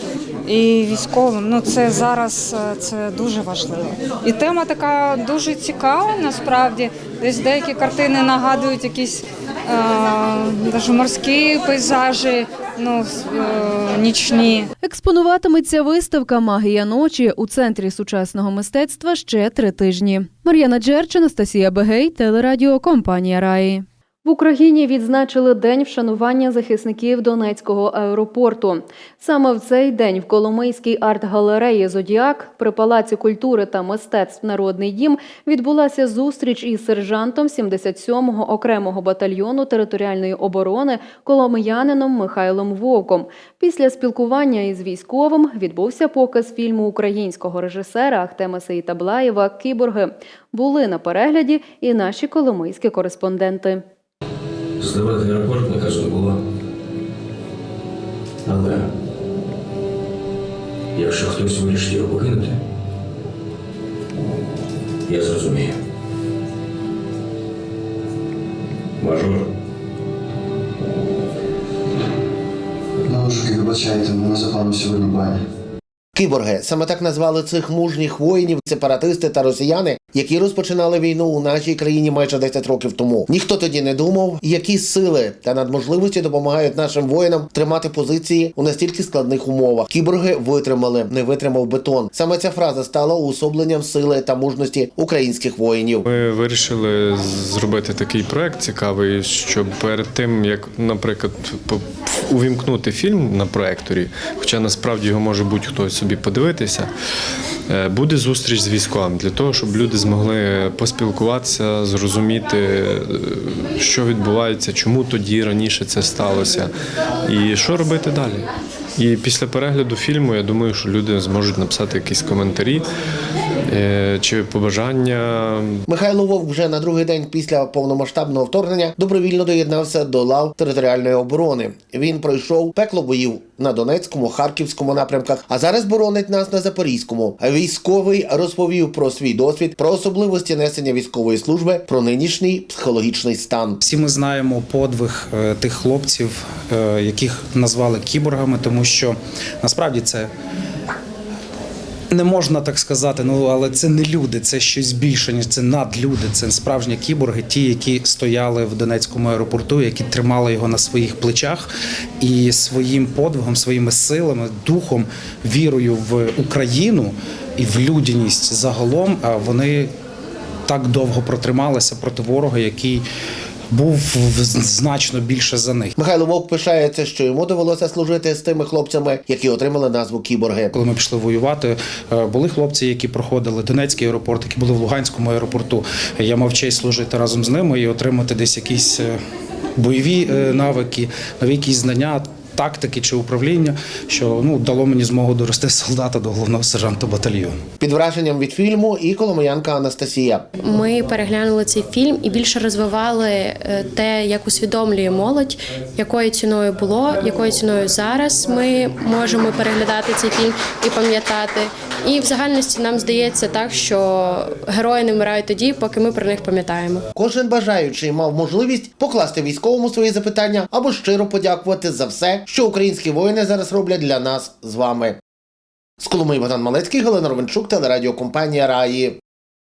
І військовим, ну це зараз це дуже важливо. І тема така дуже цікава насправді. Десь деякі картини нагадують якісь е, даже морські пейзажі, ну е, нічні. Експонуватиметься виставка Магія ночі у центрі сучасного мистецтва ще три тижні. Мар'яна Джерч, Анастасія Бегей, телерадіо компанія Раї. В Україні відзначили день вшанування захисників Донецького аеропорту. Саме в цей день в Коломийській арт-галереї Зодіак при Палаці культури та мистецтв Народний дім відбулася зустріч із сержантом 77-го окремого батальйону територіальної оборони коломиянином Михайлом Вовком. Після спілкування із військовим відбувся показ фільму українського режисера Ахтема Сеїтаблаєва Кіборги. Були на перегляді і наші коломийські кореспонденти. Здавати аеропорт наказу не було. Але якщо хтось вирішить його покинути, я зрозумію. Мажор. Ж, вибачайте, мене за планом сьогодні баня. Кіборги саме так назвали цих мужніх воїнів, сепаратисти та росіяни, які розпочинали війну у нашій країні майже 10 років тому. Ніхто тоді не думав, які сили та надможливості допомагають нашим воїнам тримати позиції у настільки складних умовах. Кіборги витримали, не витримав бетон. Саме ця фраза стала уособленням сили та мужності українських воїнів. Ми вирішили зробити такий проект цікавий, щоб перед тим, як, наприклад, увімкнути фільм на проекторі, хоча насправді його може будь-хто собі подивитися, е, буде зустріч з військовим для того, щоб люди змогли поспілкуватися, зрозуміти, е, що відбувається, чому тоді раніше це сталося, і що робити далі. І після перегляду фільму я думаю, що люди зможуть написати якісь коментарі чи побажання Михайло Вовк вже на другий день після повномасштабного вторгнення добровільно доєднався до лав територіальної оборони. Він пройшов пекло боїв на Донецькому, Харківському напрямках, а зараз боронить нас на Запорізькому. А Військовий розповів про свій досвід, про особливості несення військової служби, про нинішній психологічний стан. Всі ми знаємо подвиг е, тих хлопців, е, яких назвали кіборгами, тому що насправді це. Не можна так сказати, ну але це не люди, це щось більше, ніж це надлюди. Це справжні кіборги, ті, які стояли в Донецькому аеропорту, які тримали його на своїх плечах і своїм подвигом, своїми силами, духом, вірою в Україну і в людяність загалом. а Вони так довго протрималися проти ворога, який був значно більше за них. Михайло Вовк пишається, що йому довелося служити з тими хлопцями, які отримали назву кіборги. Коли ми пішли воювати, е, були хлопці, які проходили Донецький аеропорт, які були в Луганському аеропорту. Я мав честь служити разом з ними і отримати десь якісь е, бойові е, навики, нові якісь знання. Тактики чи управління, що ну дало мені змогу дорости з солдата до головного сержанта батальйону. Під враженням від фільму і коломиянка Анастасія. Ми переглянули цей фільм і більше розвивали е, те, як усвідомлює молодь, якою ціною було, якою ціною зараз ми можемо переглядати цей фільм і пам'ятати. І в загальності нам здається так, що герої не вмирають тоді, поки ми про них пам'ятаємо. Кожен бажаючий мав можливість покласти військовому свої запитання або щиро подякувати за все, що українські воїни зараз роблять для нас з вами. З Коломиї Богдан Малецький, Галина Ровенчук, телерадіокомпанія Раї.